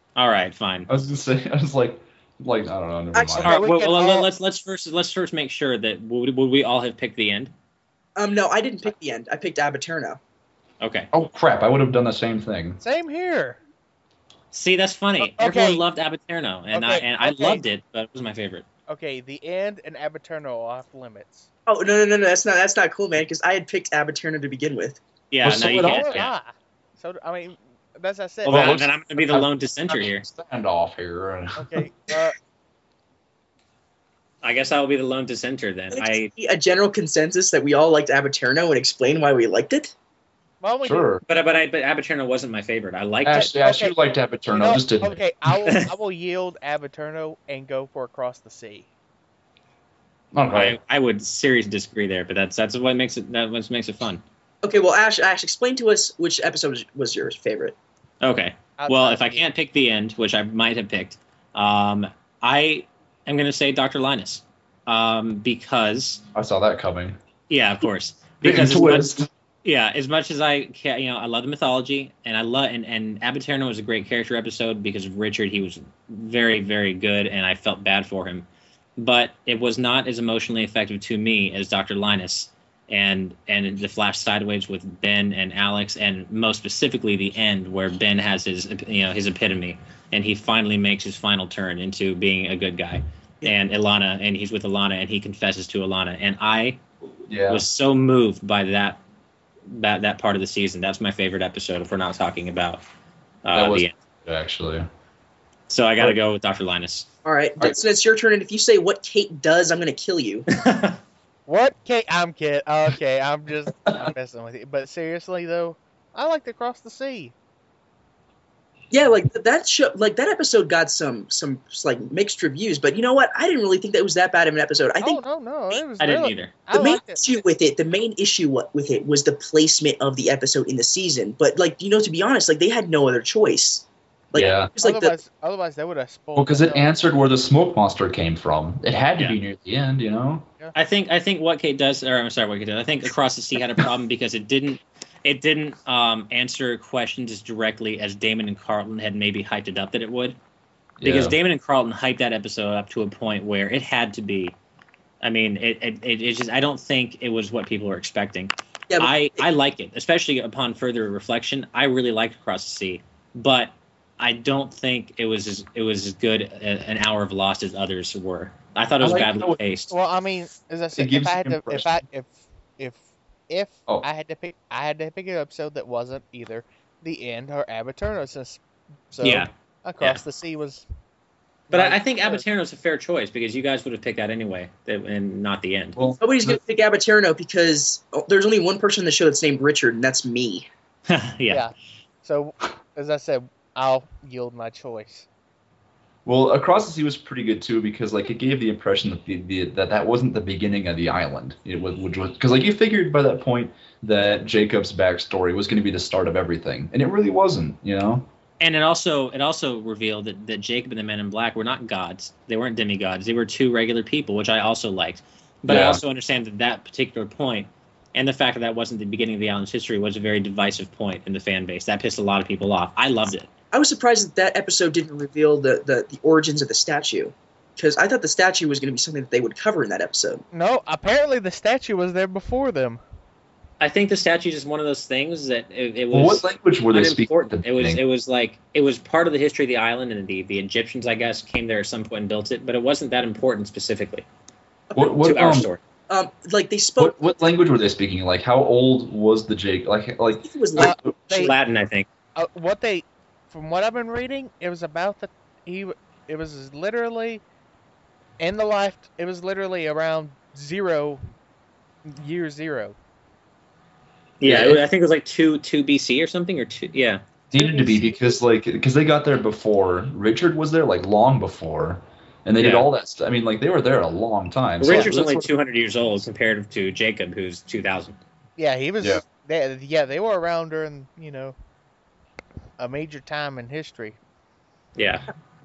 All right, fine. I was gonna say, I was like, Like I don't know. Never Actually, mind. All That right. would Well, get well, all- let's let's first let's first make sure that would, would we all have picked the end? Um, no, I didn't pick the end. I picked Abaterno. Okay. Oh crap! I would have done the same thing. Same here. See, that's funny. O- okay. Everyone loved Abaterno, and I Okay, and I okay. loved it, but it was my favorite. Okay, the end and Abaterno are off limits. Oh no no no no! That's not that's not cool, man. Because I had picked Abaterno to begin with. Yeah. Well, so no, you would can't. I. yeah. Ah, so I mean, that's I said. Well, Well, then, looks- then I'm going to be the lone dissenter here. Standoff here. okay, uh, I guess I will be the lone dissenter then. I Be a general consensus that we all liked Abaterno and explain why we liked it. why don't we do- Sure. but but I but Abaterno wasn't my favorite. I liked it. Ashley, I should Okay. like to have you Paterno. know, just didn't. okay, I will I will yield Abaterno and go for across the sea. Okay. I, I would seriously disagree there, but that's that's what makes it that what makes it fun. Okay, well, Ash, Ash, explain to us which episode was, was your favorite. Okay. Outside Well, of if I the- can't pick the end, which I might have picked, um, I am going to say Dr. Linus, um, because I saw that coming. yeah, of course, Big because as much, twist. yeah, as much as I can, you know, I love the mythology, and I love and and Abaterno was a great character episode because of Richard. He was very very good, and I felt bad for him, but it was not as emotionally effective to me as Dr. Linus. And and the flash sideways with Ben and Alex, and most specifically the end where Ben has his you know his epitome, and he finally makes his final turn into being a good guy, and Ilana, and he's with Ilana, and he confesses to Ilana, and I Yeah. was so moved by that that that part of the season. That's my favorite episode. If we're not talking about uh, That was- the end, Actually. so I got to go with Doctor Linus. All right, Dixon, it's your turn, and if you say what Kate does, I'm gonna kill you. What? Kate? I'm kid. Okay, I'm just I'm messing with you. But seriously though, I like to cross the sea. yeah, like th- that show, like that episode got some some like mixed reviews, but you know what? I didn't really think that was that bad of an episode. I think oh no, no, it was. I didn't really- either. Oh, I the main liked it. issue with it, the main issue wa- with it was the placement of the episode in the season. But like you know, to be honest, like they had no other choice. Like yeah. it was like the otherwise, otherwise they would have spoiled. Well, because the uh, it hell- answered where the smoke monster came from. It had to Yeah. be near the end, you know. I think I think what Kate does, or I'm sorry, what Kate does. I think Across the Sea had a problem because it didn't it didn't um, answer questions as directly as Damon and Carlton had maybe hyped it up that it would. because yeah. Damon and Carlton hyped that episode up to a point where it had to be. I mean, it it, it it's just I don't think it was what people were expecting. yeah, but I, I like it, especially upon further reflection. I really liked Across the Sea, but I don't think it was as, it was as good a, an hour of Lost as others were. I thought it I was like badly how it- paced. Well, I mean, as I said, if gives I had the to, if I impression. if if if Oh. I had to pick, I had to pick an episode that wasn't either the end or Abaterno, since so yeah, across yeah. the sea was. but like, I, I think yeah. Abaterno's a fair choice because you guys would have picked that anyway, that, and not the end. Well, nobody's gonna pick Abaterno because oh, there's only one person in the show that's named Richard, and that's me. yeah. So, as I said, I'll yield my choice. well, Across the Sea was pretty good too because like it gave the impression that the, the that that wasn't the beginning of the island. It was which was because like you figured by that point that Jacob's backstory was going to be the start of everything, and it really wasn't, you know. And it also it also revealed that, that Jacob and the Men in Black were not gods. They weren't demigods. They were two regular people, which I also liked. But I Yeah. also understand that that particular point and the fact that that wasn't the beginning of the island's history was a very divisive point in the fan base. That pissed a lot of people off. I loved it. I was surprised that that episode didn't reveal the, the, the origins of the statue, because I thought the statue was going to be something that they would cover in that episode. No, apparently the statue was there before them. I think the statue is one of those things that it, it Well, was what language were they speaking? at the unimportant. It was beginning? it was like it was part of the history of the island, and the the Egyptians, I guess, came there at some point and built it. But it wasn't that important specifically what, what, to our um, story. Um, like they spoke, what what language were they speaking? Like how old was the Jake? Like I like think it was Uh, like They, Latin, I think. uh, what they, from what I've been reading, it was about the he. It was literally, in the life, it was literally around zero, year zero. Yeah, Yeah. it was- I think it was like two two BC or something or two. Yeah, needed to be BBC. because like because they got there before Richard was there like long before, and they did Yeah. all that stuff. I mean like they were there a long time. so Richard's that's only what- two hundred years old compared to Jacob, who's two thousand. Yeah, he was. Yeah. They, yeah, they were around during you know, a major time in history. Yeah,